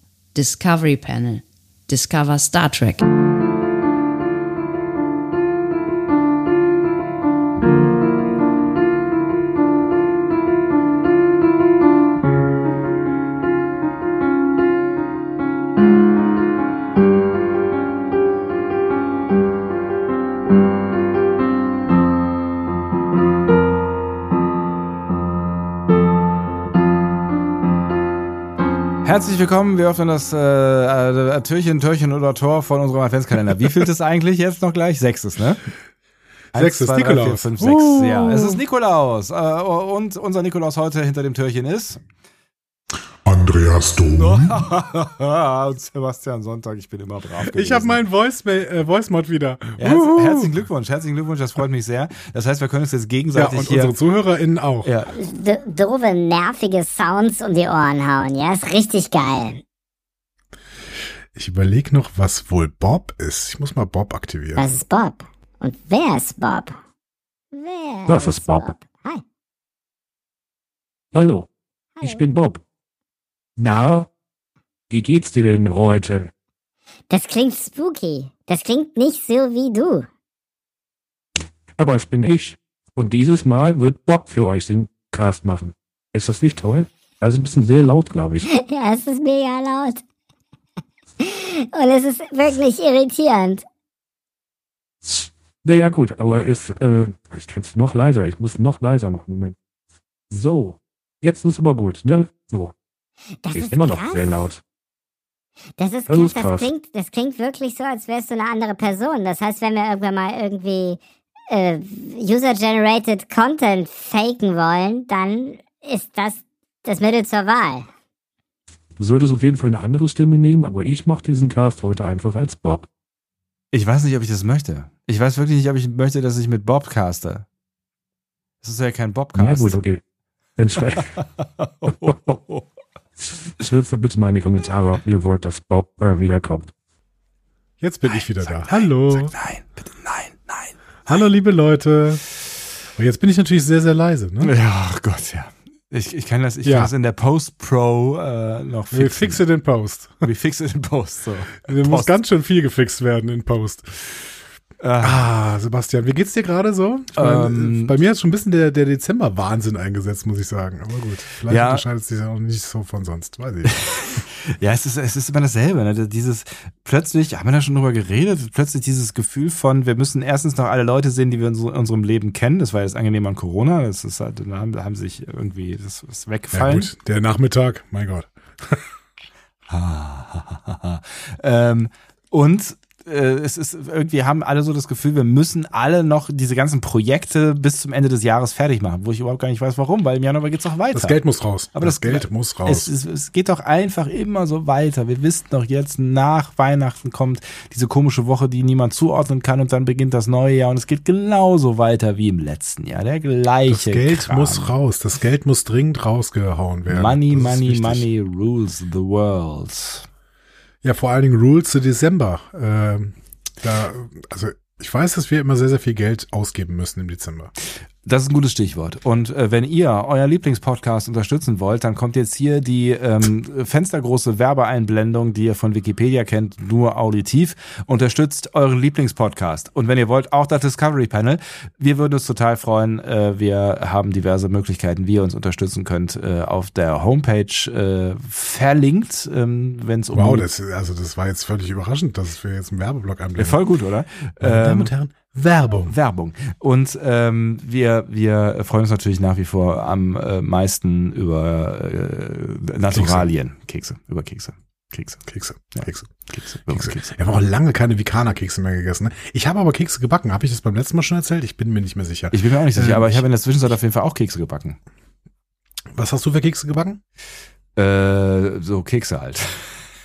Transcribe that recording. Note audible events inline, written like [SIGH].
Discovery Panel. Discover Star Trek. Herzlich willkommen. Wir öffnen das äh, äh, Türchen, Türchen oder Tor von unserem Adventskalender. Wie viel ist eigentlich jetzt noch gleich? Sechs ist, ne? Sechs ist zwei, drei, vier, Nikolaus. fünf, sechs. Ja, es ist Nikolaus. Äh, und unser Nikolaus heute hinter dem Türchen ist. Andreas Dom, und [LAUGHS] Sebastian Sonntag, ich bin immer brav. Gewesen. Ich habe meinen Voice-Mail- äh, Voice-Mod wieder. Ja, herz, herzlichen Glückwunsch, herzlichen Glückwunsch, das freut mich sehr. Das heißt, wir können uns jetzt ja, gegenseitig und hier. unsere ZuhörerInnen auch. Ja, D doofe, nervige Sounds um die Ohren hauen, ja? Ist richtig geil. Ich überlege noch, was wohl Bob ist. Ich muss mal Bob aktivieren. Das ist Bob. Und wer ist Bob? Wer Das ist Bob. Hi. Hallo. Hallo, ich bin Bob. Na, wie geht's dir denn heute? Das klingt spooky. Das klingt nicht so wie du. [LAUGHS] Aber es bin ich. Und dieses Mal wird Bob für euch den Cast machen. Ist das nicht toll? Das ist ein bisschen sehr laut, glaube ich. Ja, es ist mega laut. [LAUGHS] Und es ist wirklich irritierend. Naja, gut, aber es, äh, ich kann's noch leiser. Ich muss noch leiser machen. Moment. So, jetzt ist aber gut, ne? So, Das ist ist immer noch krass. sehr laut. Das ist Das krass. ist Das krass. klingt, das klingt wirklich so, als wärst du eine andere Person. Das heißt, wenn wir irgendwann mal irgendwie äh, User-Generated Content faken wollen, dann ist das das Mittel zur Wahl. Du solltest auf jeden Fall eine andere Stimme nehmen, aber ich mache diesen Cast heute einfach als Bob. ich weiß nicht, ob ich das möchte. Ich weiß wirklich nicht, ob ich möchte, dass ich mit Bob caste. Das ist ja kein Ja, Bobcast. gut, okay. Dann schrei- [LAUGHS] Schreibt mir bitte mal in die Kommentare, ob ihr wollt, dass Bob äh, wiederkommt. Jetzt bin ich wieder da. Sag nein, Hallo. Sag nein, bitte nein, nein. Hallo, liebe Leute. Und jetzt bin ich natürlich sehr, sehr leise. Ne? Ja, ach Gott, ja. Ich, ich kann das, ich Ja. kann das in der Post-Pro äh, noch fixen. Wir fixe den Post. Wie fixe den Post, so. Da muss ganz schön viel gefixt werden in Post. Äh, Ah, Sebastian, wie geht's dir gerade so? Ich meine, äh, Ähm, bei mir hat schon ein bisschen der, der Dezember-Wahnsinn eingesetzt, muss ich sagen. Aber gut, vielleicht Ja. unterscheidet es sich ja auch nicht so von sonst. Weiß ich. nicht. ja, es ist, es ist immer dasselbe. Ne? Dieses plötzlich, haben wir da schon drüber geredet, plötzlich dieses Gefühl von, wir müssen erstens noch alle Leute sehen, die wir in so- in unserem Leben kennen. Das war jetzt angenehm an Corona. Das ist halt, da haben, da haben sich irgendwie, das ist ja, weggefallen. gut, der Nachmittag, mein Gott. [LAUGHS] ähm, und äh, es ist irgendwie haben alle so das Gefühl, wir müssen alle noch diese ganzen Projekte bis zum Ende des Jahres fertig machen, wo ich überhaupt gar nicht weiß, warum, weil im Januar geht's doch weiter. Das Geld muss raus. Aber das- Geld muss es, raus. es, es geht doch einfach immer so weiter. Wir wissen doch jetzt, nach Weihnachten kommt diese komische Woche, die niemand zuordnen kann und dann beginnt das neue Jahr und es geht genauso weiter wie im letzten Jahr. Der gleiche Das Geld Kram. muss raus. Das Geld muss dringend rausgehauen werden. Money, Das ist money, wichtig. money rules the world. Ja, vor allen Dingen Rules to December. Ähm, da, also ich weiß, dass wir immer sehr, sehr viel Geld ausgeben müssen im Dezember. Das ist ein gutes Stichwort. Und äh, wenn ihr euer Lieblingspodcast unterstützen wollt, dann kommt jetzt hier die ähm, fenstergroße Werbeeinblendung, die ihr von Wikipedia kennt, nur auditiv. Unterstützt euren Lieblingspodcast. Und wenn ihr wollt, auch das Discovery Panel. Wir würden uns total freuen. Äh, wir haben diverse Möglichkeiten, wie ihr uns unterstützen könnt. Äh, auf der Homepage äh, verlinkt, ähm, wenn es um... Wow, das, also das war jetzt völlig überraschend, dass wir jetzt einen Werbeblock Äh, anblenden. Voll gut, oder? Meine Ähm, Damen und Herren, Werbung. Werbung. Und ähm, wir, wir freuen uns natürlich nach wie vor am äh, meisten über äh, Naturalien. Kekse. Über Kekse. Kekse. Kekse, Ja. Kekse, Kekse. Über Kekse. Kekse. Wir haben auch lange keine Vikana-Kekse mehr gegessen. Ne? Ich habe aber Kekse gebacken. Habe ich das beim letzten Mal schon erzählt? Ich bin mir nicht mehr sicher. Ich bin mir auch nicht sicher, Ähm, aber ich habe in der Zwischenzeit auf jeden Fall auch Kekse gebacken. Was hast du für Kekse gebacken? Äh, so Kekse halt. [LAUGHS]